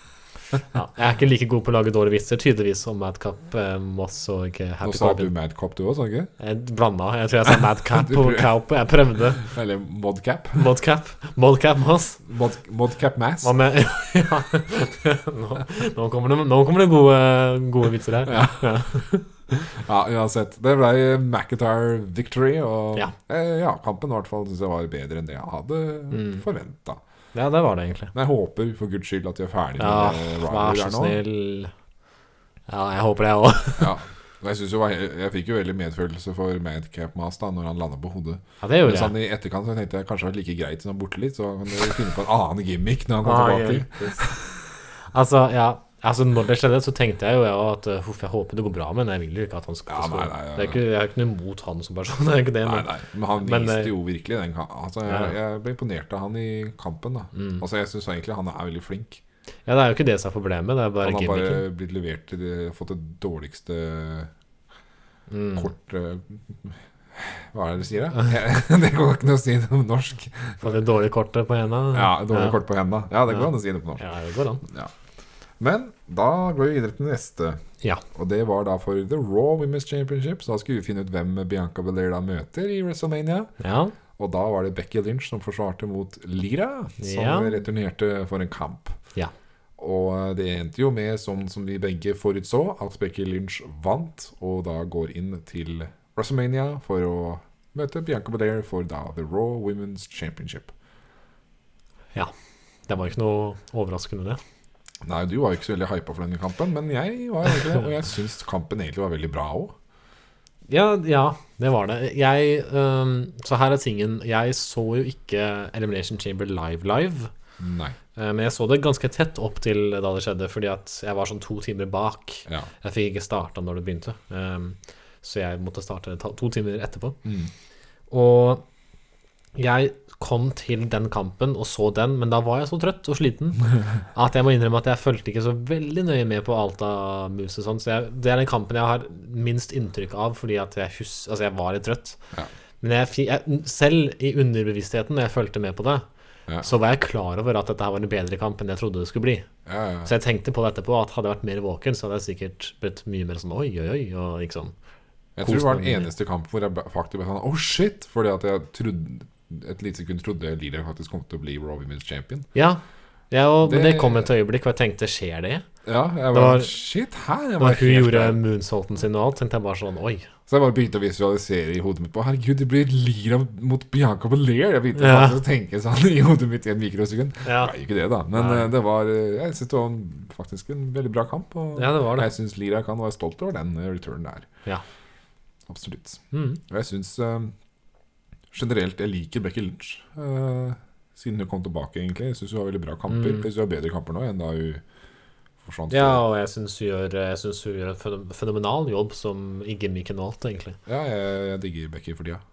Ja, jeg er ikke like god på å lage dårlige vitser, tydeligvis, som Madcap eh, Moss og eh, Nå Happy sa du Corbin. Madcap du òg, sa du ikke? Jeg blanda. Jeg tror jeg sa Madcap Du og prøv- Cowp. Jeg prøvde. Eller Modcap? Modcap. Modcap Moss. Mod, modcap Mass? Hva med Ja. Nå, nå, kommer det, nå kommer det gode, gode vitser her. Ja. ja, uansett. Det ble McIntyre victory, og Ja. Eh, ja, kampen i hvert fall synes jeg var bedre enn det jeg hadde Mm. forventet forventa. Ja, det var det, egentlig. Men jeg håper for guds skyld at vi er ferdig Ja, med Vær Ryder så der nå. snill. Ja, jeg håper det òg. Ja. Og Jeg, synes jo, jeg, jeg fikk jo veldig medfølelse for Madcap Mas da Når han landa på hodet. Ja, det Men gjorde sånn jeg. i etterkant så tenkte jeg kanskje det var like greit som han er borte litt, så kan du finne på en annen gimmick når han Ah, kommer tilbake. Altså, ja. Altså, når det skjedde, så tenkte jeg jo jeg også at uh, huff, jeg håper det går bra, men jeg vil jo ikke at han skal Ja, skal- nei, nei, ja, Det er ikke, Jeg er ikke noe imot han som person, det er ikke det, Nei, men nei, men han Men, eh, viste jo virkelig den ka- altså, jeg, ja. jeg ble imponert av han i kampen. da Mm. Altså Jeg syns egentlig han er veldig flink. ja, det er jo ikke det som er problemet, det er bare Han har gimmicken. bare blitt levert til det, fått det dårligste Mm. kort eh, Hva er det du sier, da? Jeg- det går ikke an å si det på norsk. Fått det dårlige kortet på henda. Ja, Dårlig kort på henda. Ja, det går Ja. an å si det på norsk. Ja, det går an. Men da går vi videre til neste. Ja. Og det var da for The Raw Women's Championship. Så da skulle vi finne ut hvem Bianca Belair da møter i WrestleMania. Ja. Og da var det Becky Lynch som forsvarte mot Lira, som Ja. returnerte for en kamp. Ja. Og det endte jo med, sånn som vi begge forutså, at Becky Lynch vant, og da går inn til WrestleMania for å møte Bianca Belair for da The Raw Women's Championship. Det var ikke noe overraskende, det. Nei, du var jo ikke så veldig hypa for denne kampen, men jeg var egentlig det. Og jeg syns kampen egentlig var veldig bra òg. Ja, ja det var det. Jeg øhm, Så her er tingen. Jeg så jo ikke Elimination Chamber live live. Nei. eh, Men jeg så det ganske tett opp til da det skjedde, fordi at jeg var sånn to timer bak. Ja. Jeg fikk ikke starta når det begynte, ehm, så jeg måtte starte ta- to timer etterpå. Mm. Og jeg kom til den kampen og så den, men da var jeg så trøtt og sliten at jeg må innrømme at jeg fulgte ikke så veldig nøye med på alt av moves og sånn. Så jeg, det er den kampen jeg har minst inntrykk av, fordi at jeg, hus, altså jeg var litt trøtt. Ja. Men jeg, fi- jeg, selv i underbevisstheten, når jeg fulgte med på det, Ja. så var jeg klar over at dette her var en bedre kamp enn jeg trodde det skulle bli. Ja, ja. Så jeg tenkte på det etterpå, at hadde jeg vært mer våken, så hadde jeg sikkert blitt mye mer sånn oi, oi, oi, og ikke sånn. Jeg tror det var den Kosende. eneste kampen hvor jeg ba- faktisk ble sånn Oh shit! Fordi at jeg trodde et lite sekund trodde Lila faktisk kom til å bli Raw Women's Champion. Ja, ja og, men det Det- kom et øyeblikk hvor jeg tenkte skjer det? Ja, jeg var, Det sånn, var- Shit, her! Jeg Da var hun helt gjorde der. moonsaulten sin og alt, tenkte jeg bare sånn oi. Så jeg bare begynte å visualisere i hodet mitt på Herregud, det blir Lira mot Bianca Belair! Jeg begynte Ja. faktisk å tenke sånn i hodet mitt i en mikrosekund. Det Ja, var jo ikke det, da. Men Nei. eh, det var eh, Jeg synes det var en- faktisk en veldig bra kamp. Og ja det var det. jeg syns Lira kan være stolt over den eh, returnen der. Ja. Absolutt. Mm. Og jeg syns eh, generelt jeg liker Becky Lynch. eh, siden hun kom tilbake, egentlig. Jeg syns hun har veldig bra kamper. Mm. Jeg synes hun har bedre kamper nå enn da hun forsvant. Ja, og jeg syns hun, gjør- jeg synes hun gjør en fenomen- fenomenal jobb som i gimmicken og alt, egentlig. Ja, jeg, jeg digger Becky for tida.